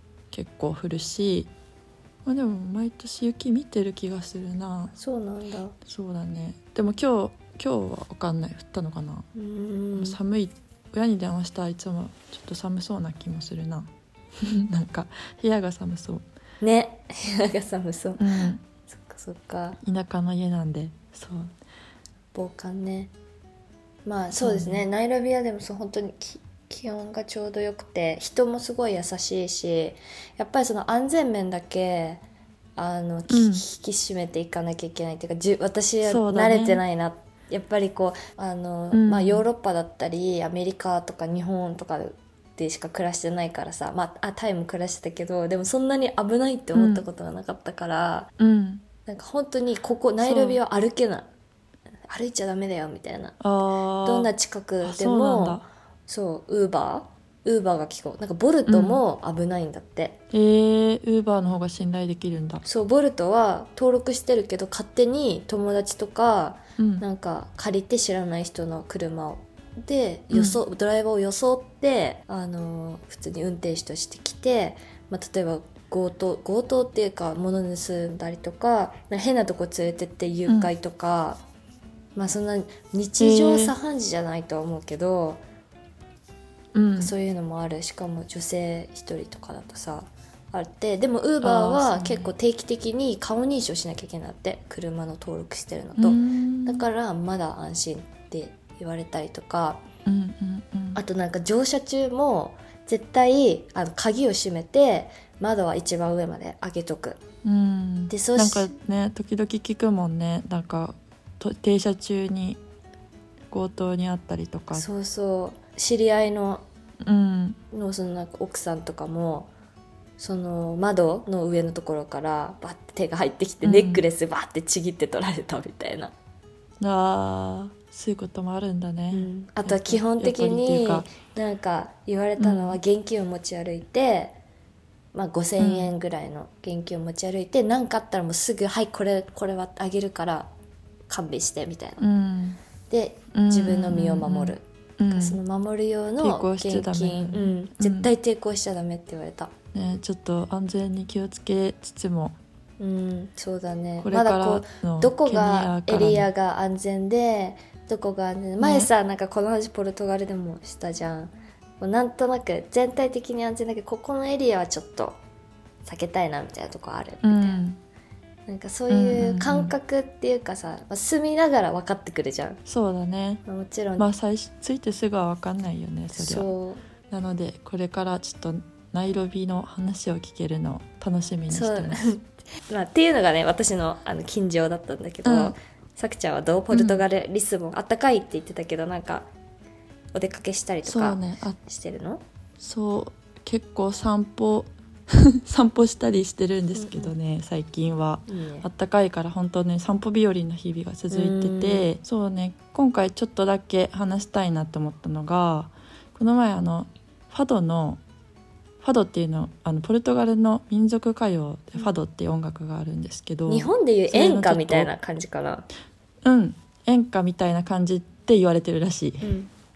結構降るし、まあ、でも毎年雪見てる気がするなそうなんだうそうだねでも今日今日は分かんない降ったのかな、ーん寒い親に電話したらいつもちょっと寒そうな気もするな なんか部屋が寒そう、ね 部屋が寒そうそっかそっか田舎の家なんでそう防寒ねまあそうですね、ナイロビアでもそう本当にき気温がちょうどよくて人もすごい優しいしやっぱりその安全面だけあの、きうん引き締めていかなきゃいけないっていうかじゅ私はそうだ慣ねれてないな、やっぱりこうあの、うんまあ、ヨーロッパだったりアメリカとか日本とかでしか暮らしてないからさ、まあ、あタイも暮らしてたけどでもそんなに危ないって思ったことがなかったから、うんなんか本当にここナイロビアは歩けない歩いちゃダメだよみたいなあーどんな近くあでそうなんだもそうウーバーウーバーが聞こうなんかボルトも危ないんだって、えー、ウーバーの方が信頼できるんだそうボルトは登録してるけど勝手に友達とかうんなんか借りて知らない人の車をで予想、ドライバーを装って、あのー普通に運転手として来て、まあ、例えば強盗強盗っていうか物盗んだりとかなんか変なとこ連れてって誘拐とか、まあそんな日常茶飯事じゃないとは思うけど、うんそういうのもあるしかも女性一人とかだとさあってでもウーバーあーそうはね結構定期的に顔認証しなきゃいけないんだって車の登録してるのと。うんだからまだ安心って言われたりとかうんうんうんあとなんか乗車中も絶対あの鍵を閉めて窓は一番上まで開けとくうんでそうしなんかね時々聞くもんねなんかと停車中に強盗にあったりとかそうそう知り合いのうんのそのなんか奥さんとかもその窓の上のところからバッて手が入ってきてうんネックレスバッてちぎって取られたみたいな、あーそういうこともあるんだね、うんあとは基本的やにっぱりってなんか言われたのはうん現金を持ち歩いて、まあ、5,000円ぐらいの現金を持ち歩いて何、かあったらもうすぐ「はいこれこれはあげるから勘弁して」みたいな。うんでうん自分の身を守うる、んその守る用抵の抗しちゃ現ダメ金、うん、絶対抵抗しちゃダメって言われた。ね、ちょっと安全に気をつけつつもうん、そうだねこれかまだこうらのどこケニがアかエらのリアが安全でどこが安全前さ、なんかこの話ポルトガルでもしたじゃんもうなんとなく全体的に安全だけどここのエリアはちょっと避けたいなみたいなとこあるみたういな,、んなんかそういんうんううんう感覚っていうかさ、まあ住みながら分かってくるじゃん、そうだねまあもちろん、まあ最初ついてすぐは分かんないよねそりゃそなのでこれからちょっとナイロビの話を聞けるのを楽しみうにしそてうますまあっていうのがね私のあの近所だったんだけど、うんさくちゃんはどうポルトガル、リスボンあったかいって言ってたけどなんかお出かけしたりとそうかねあしてるの、そう結構散歩 散歩したりしてるんですけどね、最近はいいねあったかいから本当ね散歩日和の日々が続いててそうね今回ちょっとだけ話したいなと思ったのがこの前あのファドのファドっていうのあのポルトガルの民族歌謡でファドっていう音楽があるんですけど日本でいう演歌みたいな感じかな、うん演歌みたいな感じって言われてるらしい。うん、